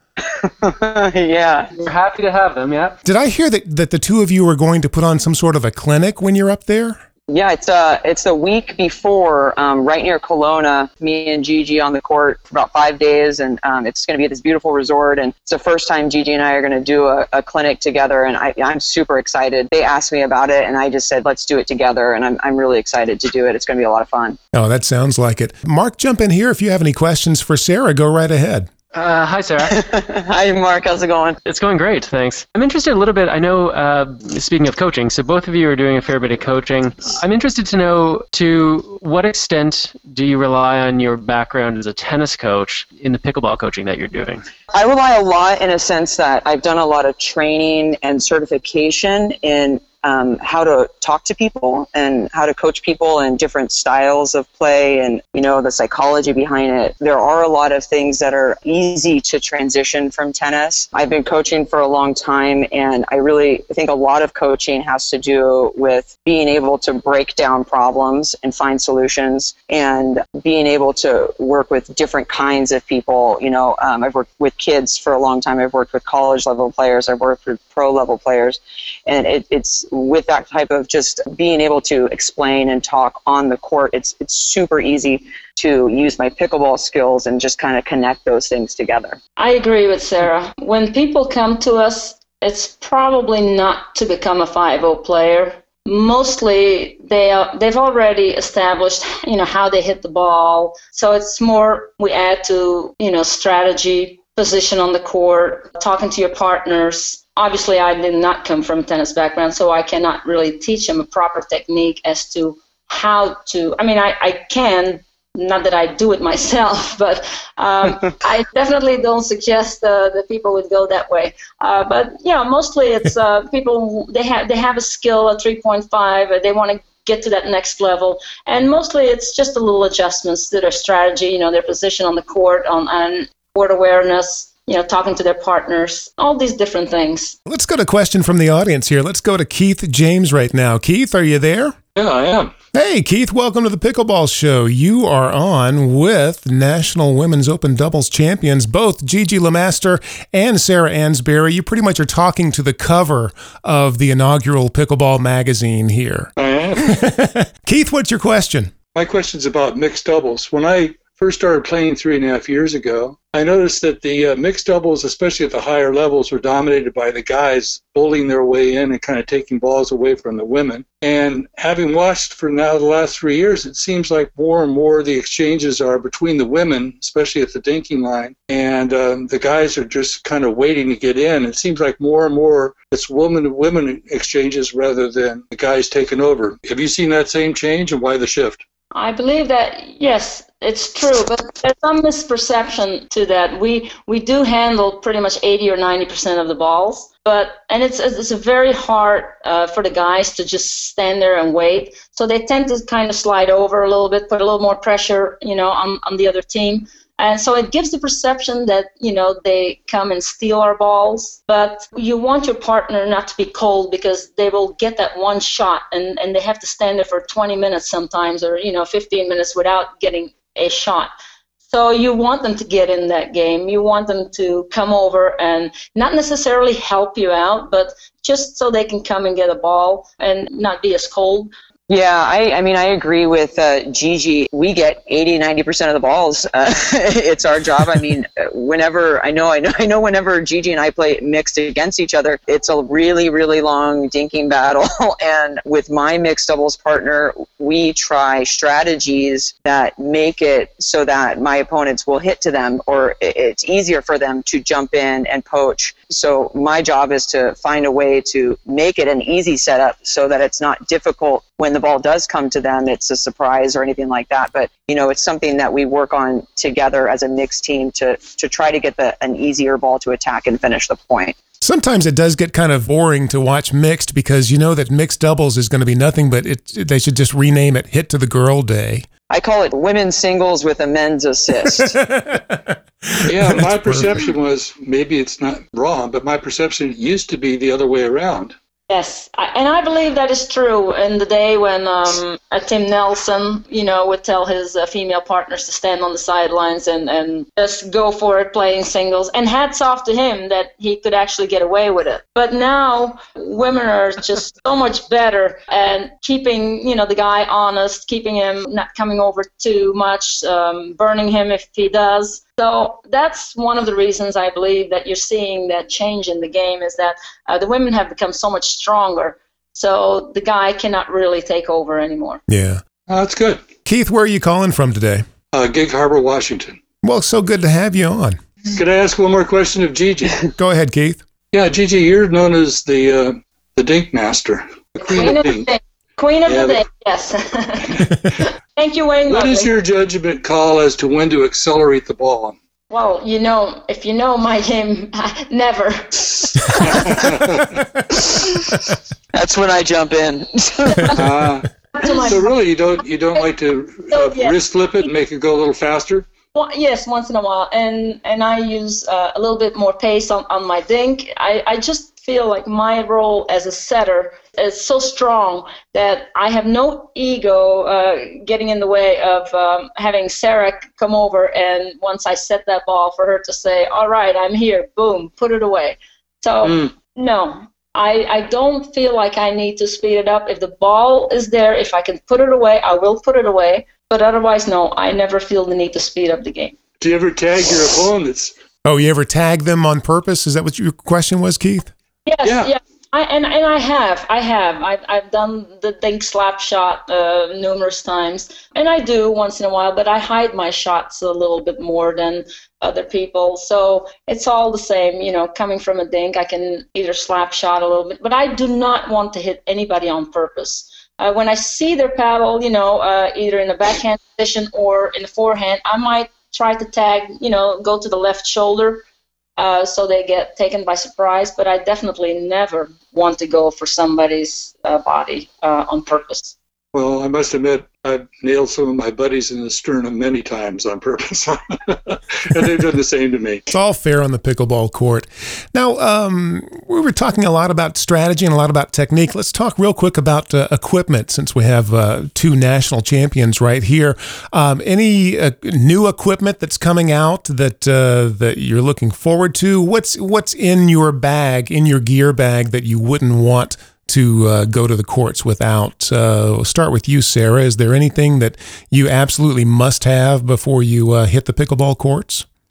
yeah. We're happy to have them, yeah. Did I hear that, that the two of you are going to put on some sort of a clinic when you're up there? Yeah, it's uh it's a week before, um, right near Kelowna. Me and Gigi on the court for about five days, and um, it's going to be at this beautiful resort. And it's the first time Gigi and I are going to do a, a, clinic together, and I, I'm super excited. They asked me about it, and I just said let's do it together, and I'm I'm really excited to do it. It's going to be a lot of fun. Oh, that sounds like it. Mark, jump in here if you have any questions for Sarah. Go right ahead. Uh, hi, Sarah. hi, Mark. How's it going? It's going great, thanks. I'm interested a little bit. I know, uh, speaking of coaching, so both of you are doing a fair bit of coaching. I'm interested to know to what extent do you rely on your background as a tennis coach in the pickleball coaching that you're doing? I rely a lot in a sense that I've done a lot of training and certification in um, how to talk to people and how to coach people and different styles of play and you know the psychology behind it. There are a lot of things that are easy to transition from tennis. I've been coaching for a long time and i really think a lot of coaching has to do with being able to break down problems and find solutions and being able to work with different kinds of people. You know um, i've worked with kids for a long time. I've worked with college level players. I've worked with pro level players. And it, it's with that type of just being able to explain and talk on the court, it's it's super easy to use my pickleball skills and just kind of connect those things together. I agree with Sarah. When people come to us, it's probably not to become a 5-0 player. Mostly they are, they've already established, you know, how they hit the ball. So it's more we add to, you know, strategy, position on the court, talking to your partners, obviously I did not come from a tennis background, so I cannot really teach them a proper technique as to how to. I mean, I, I can, not that I do it myself, but um, I definitely don't suggest uh, that people would go that way. Uh, but yeah, mostly it's uh, people they have they have a skill a 3.5, they want to get to that next level, and mostly it's just a little adjustments to their strategy, you know, their position on the court, on, on court awareness, you know, talking to their partners, all these different things. Let's go to a question from the audience here. Let's go to Keith James right now. Keith, are you there? Yeah, I am. Hey, Keith, welcome to the Pickleball Show. You are on with National Women's Open Doubles champions, both Gigi LeMaster and Sarah Ansboury. You pretty much are talking to the cover of the inaugural Pickleball magazine here. I am. Keith, what's your question? My question's about mixed doubles. When I first started playing three and a half years ago, I noticed that the uh, mixed doubles, especially at the higher levels, were dominated by the guys bowling their way in and kind of taking balls away from the women. And having watched for now the last three years, it seems like more and more the exchanges are between the women, especially at the dinking line, and um, the guys are just kind of waiting to get in. It seems like more and more it's women to women exchanges rather than the guys taking over. Have you seen that same change, and why the shift? I believe that yes, it's true, but there's some misperception to that. We we do handle pretty much 80 or 90 percent of the balls, but and it's it's very hard uh, for the guys to just stand there and wait. So they tend to kind of slide over a little bit, put a little more pressure, you know, on on the other team. And so it gives the perception that, you know, they come and steal our balls. But you want your partner not to be cold because they will get that one shot and, and they have to stand there for 20 minutes sometimes or, you know, 15 minutes without getting a shot. So you want them to get in that game. You want them to come over and not necessarily help you out, but just so they can come and get a ball and not be as cold. Yeah, I, I mean, I agree with uh, Gigi. We get 80, 90% of the balls. Uh, it's our job. I mean, whenever, I know, I know, I know whenever Gigi and I play mixed against each other, it's a really, really long dinking battle. and with my mixed doubles partner, we try strategies that make it so that my opponents will hit to them or it's easier for them to jump in and poach. So my job is to find a way to make it an easy setup so that it's not difficult when the ball does come to them, it's a surprise or anything like that. But you know, it's something that we work on together as a mixed team to to try to get the an easier ball to attack and finish the point. Sometimes it does get kind of boring to watch mixed because you know that mixed doubles is going to be nothing but it. They should just rename it "Hit to the Girl Day." I call it women's singles with a men's assist. yeah, my perception was maybe it's not wrong, but my perception used to be the other way around. Yes, and I believe that is true. In the day when um, Tim Nelson, you know, would tell his uh, female partners to stand on the sidelines and, and just go for it playing singles, and hats off to him that he could actually get away with it. But now women are just so much better and keeping, you know, the guy honest, keeping him not coming over too much, um, burning him if he does. So that's one of the reasons I believe that you're seeing that change in the game is that uh, the women have become so much stronger. So the guy cannot really take over anymore. Yeah. Oh, that's good. Keith, where are you calling from today? Uh, Gig Harbor, Washington. Well, so good to have you on. Could I ask one more question of Gigi? Go ahead, Keith. Yeah, Gigi, you're known as the uh, the Dink Master, the Queen, Queen of of Dink. The day. Queen of Yeah, the but- day, yes. Thank you, Wayne. What is Lovely. your judgment call as to when to accelerate the ball? Well, you know, if you know my game, never. That's when I jump in. Uh, so really, you don't you don't like to So, uh, yeah. wrist flip it and make it go a little faster? Well, yes, once in a while, and and I use uh, a little bit more pace on, on my dink. I, I just feel like my role as a setter is so strong that I have no ego uh, getting in the way of um, having Sarah come over and once I set that ball for her to say, "All right, I'm here," boom, put it away. So Mm. no. I, I don't feel like I need to speed it up. If the ball is there, if I can put it away, I will put it away. But otherwise, no, I never feel the need to speed up the game. Do you ever tag your opponents? Oh, you ever tag them on purpose? Is that what your question was, Keith? Yes, Yeah. yeah. I, and and I have, I have, I've I've done the dink slap shot uh, numerous times, and I do once in a while. But I hide my shots a little bit more than other people, so it's all the same. You know, coming from a dink, I can either slap shot a little bit, but I do not want to hit anybody on purpose. Uh, when I see their paddle, you know, uh, either in the backhand position or in the forehand, I might try to tag, you know, go to the left shoulder uh, so they get taken by surprise. But I definitely never want to go for somebody's uh, body uh, on purpose. Well, I must admit, I've nailed some of my buddies in the sternum many times on purpose, and they've done the same to me. It's all fair on the pickleball court. Now, um, we were talking a lot about strategy and a lot about technique. Let's talk real quick about uh, equipment since we have uh, two national champions right here. Um, any uh, new equipment that's coming out that uh, that you're looking forward to? What's what's in your bag, in your gear bag that you wouldn't want to uh, go to the courts without? Uh, we'll start with you, Sarah. Is there anything that you absolutely must have before you uh, hit the pickleball courts?